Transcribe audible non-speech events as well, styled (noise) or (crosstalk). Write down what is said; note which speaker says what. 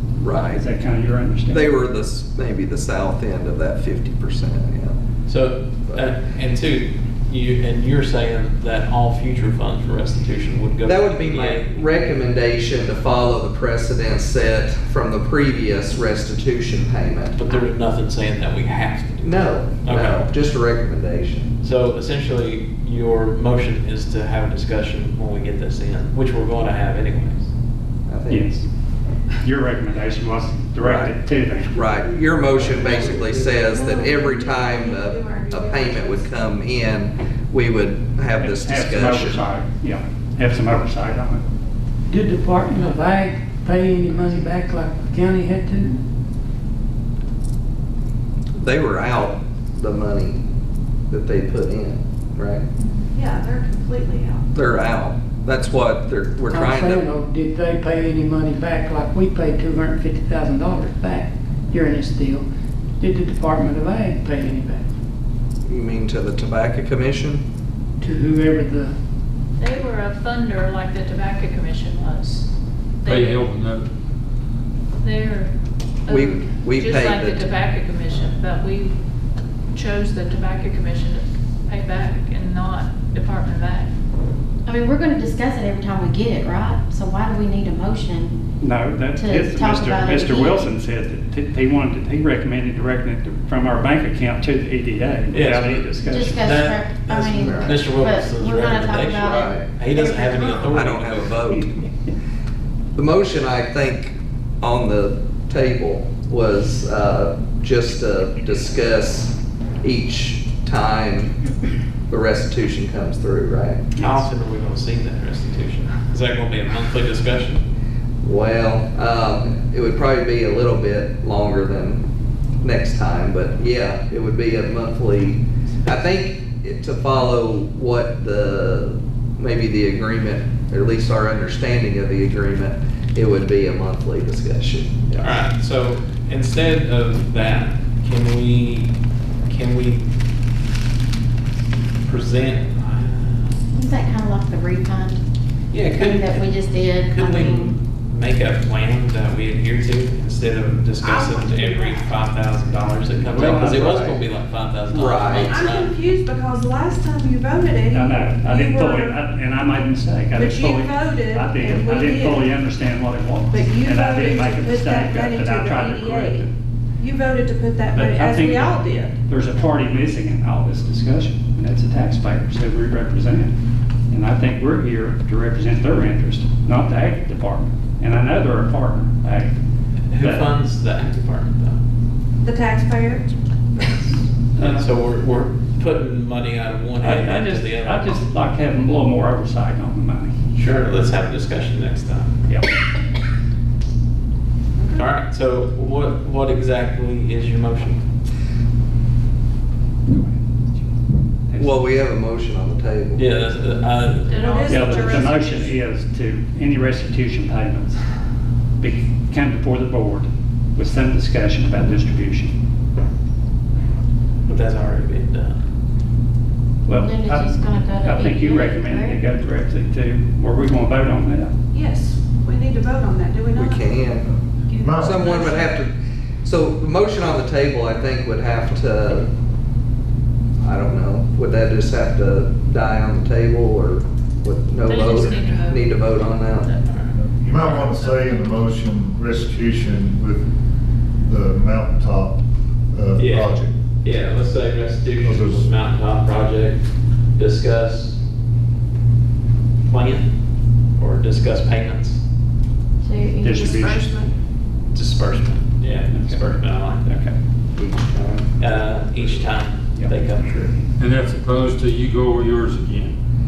Speaker 1: Right.
Speaker 2: that kind of your understanding?
Speaker 1: They were the, s- maybe the south end of that fifty percent, yeah.
Speaker 3: So, uh, and two, you, and you're saying that all future funds for restitution would go.
Speaker 1: That
Speaker 3: to
Speaker 1: would be my
Speaker 3: EPA.
Speaker 1: recommendation to follow the precedent set from the previous restitution
Speaker 3: But
Speaker 1: payment.
Speaker 3: there was nothing saying that we have to do. that.
Speaker 1: No, no,
Speaker 3: Okay.
Speaker 1: just a recommendation.
Speaker 3: So essentially, your motion is to have a discussion when we get this in, which we're going to have anyways.
Speaker 1: I think.
Speaker 2: Yes. Your recommendation was directed to them.
Speaker 1: Right, your motion basically says that every time a, a payment would come in, we would have this
Speaker 2: Have some
Speaker 1: discussion.
Speaker 2: oversight, yeah. Have some oversight on it.
Speaker 4: Did Department of Ag pay any money back like the county had to?
Speaker 1: They were out the money that they put in, right?
Speaker 5: Yeah, they're completely out.
Speaker 1: They're out. That's what they're, we're trying
Speaker 4: I'm saying,
Speaker 1: to,
Speaker 4: though, did they pay any money back like we paid two hundred and fifty thousand dollars back during this deal? Did the Department of Ag pay any back
Speaker 1: you mean to the Tobacco Commission?
Speaker 4: to whoever the,
Speaker 6: They were a funder like the Tobacco Commission was.
Speaker 7: They held a note.
Speaker 6: They're.
Speaker 1: We-
Speaker 6: owed,
Speaker 1: we paid
Speaker 6: Just like
Speaker 1: the-
Speaker 6: the Tobacco Commission, but we chose the Tobacco Commission to pay back and not Department of Ag.
Speaker 8: I mean, we're gonna discuss it every time we get it, right? So why do we need a motion?
Speaker 2: No, that's,
Speaker 8: To
Speaker 2: it's-
Speaker 8: talk
Speaker 2: Mr.
Speaker 8: about it
Speaker 2: Mr.
Speaker 8: again.
Speaker 2: Wilson said that he wanted, to- he recommended directing it to- from our bank account to the EDA without any
Speaker 8: Just
Speaker 2: discussion.
Speaker 8: go
Speaker 3: That-
Speaker 8: straight, I mean,
Speaker 1: that's
Speaker 8: but
Speaker 3: Mr. Wilkinson's
Speaker 8: we're gonna talk
Speaker 3: recommendation.
Speaker 8: about it.
Speaker 3: He doesn't have any
Speaker 8: every time.
Speaker 3: authority.
Speaker 1: I don't have a vote.
Speaker 2: (laughs)
Speaker 1: The motion, I think, on the table was uh, just to discuss each time the restitution comes through, right?
Speaker 3: How often are we going to see that restitution? Is that going to be a monthly discussion?
Speaker 1: Well, um, it would probably be a little bit longer than next time, but yeah, it would be a monthly. I think it- to follow what the, maybe the agreement, or at least our understanding of the agreement, it would be a monthly discussion.
Speaker 3: All right, so instead of that, can we, can we present?
Speaker 8: Is that kind of like the refund
Speaker 3: Yeah,
Speaker 8: thing
Speaker 3: could,
Speaker 8: that we just did? I
Speaker 3: could we
Speaker 8: mean,
Speaker 3: make a plan that we adhere to instead of discussing every five thousand dollars that comes up? Because it was going to be like five thousand
Speaker 1: Right.
Speaker 3: dollars.
Speaker 5: I'm confused because last time you voted, Eddie.
Speaker 2: I know, I didn't
Speaker 5: you
Speaker 2: fully,
Speaker 5: were-
Speaker 2: I- and I made a mistake. I
Speaker 5: But
Speaker 2: didn't
Speaker 5: you
Speaker 2: fully-
Speaker 5: voted
Speaker 2: I did,
Speaker 5: and
Speaker 2: I
Speaker 5: we
Speaker 2: didn't
Speaker 5: did.
Speaker 2: fully understand what it was.
Speaker 5: But you
Speaker 2: And I did
Speaker 5: voted
Speaker 2: make a
Speaker 5: to put
Speaker 2: mistake
Speaker 5: that
Speaker 2: of
Speaker 5: money
Speaker 2: it,
Speaker 5: to
Speaker 2: I tried to
Speaker 5: the E
Speaker 2: correct it.
Speaker 5: EDA. You voted to put that
Speaker 2: But
Speaker 5: money,
Speaker 2: I
Speaker 5: as
Speaker 2: think
Speaker 5: we all
Speaker 2: that
Speaker 5: did.
Speaker 2: There's a party missing in all this discussion, and that's the taxpayers who we represent. And I think we're here to represent their interest, not the ag department. And I know they're a partner, ag.
Speaker 3: Who funds the ag department though?
Speaker 5: The taxpayer?
Speaker 3: And so we're, we're putting money out of one hand
Speaker 2: I I
Speaker 3: into
Speaker 2: just,
Speaker 3: the
Speaker 2: I
Speaker 3: other.
Speaker 2: just like having a little more oversight on the money.
Speaker 3: Sure, let's have a discussion next time.
Speaker 2: Yeah.
Speaker 3: All right, so what, what exactly is your motion?
Speaker 1: Well, we have a motion on the table.
Speaker 3: Yeah, that's, uh,
Speaker 6: It all-
Speaker 5: It is
Speaker 2: Yeah, the the
Speaker 5: what the
Speaker 2: motion
Speaker 5: restitution-
Speaker 2: is to, any restitution payments be, come before the board with some discussion about distribution.
Speaker 3: but that's already been done.
Speaker 2: Well,
Speaker 8: Then it's
Speaker 2: I-
Speaker 8: just gonna go to
Speaker 2: I think you
Speaker 8: EDA,
Speaker 2: recommended it
Speaker 8: right?
Speaker 2: go directly to, where we gonna vote on that.
Speaker 5: Yes, we need to vote on that, do we
Speaker 1: We
Speaker 5: not?
Speaker 1: can.
Speaker 5: can.
Speaker 1: Someone would have to, so the motion on the table, I think, would have to, I don't know, would that just have to die on the table or with no
Speaker 6: They just
Speaker 1: vote?
Speaker 6: need to vote.
Speaker 1: Need to vote on that?
Speaker 9: You might want to say in the motion restitution with the mountaintop uh,
Speaker 3: Yeah.
Speaker 9: project.
Speaker 3: Yeah, let's say restitution
Speaker 9: was
Speaker 3: mountaintop project, discuss plan or discuss payments,
Speaker 8: so you-
Speaker 2: Distribution.
Speaker 3: disbursement. Yeah, disbursement, I like that.
Speaker 2: Okay.
Speaker 1: Each time.
Speaker 3: Uh, each time they come through.
Speaker 7: And that's opposed to you go over yours again.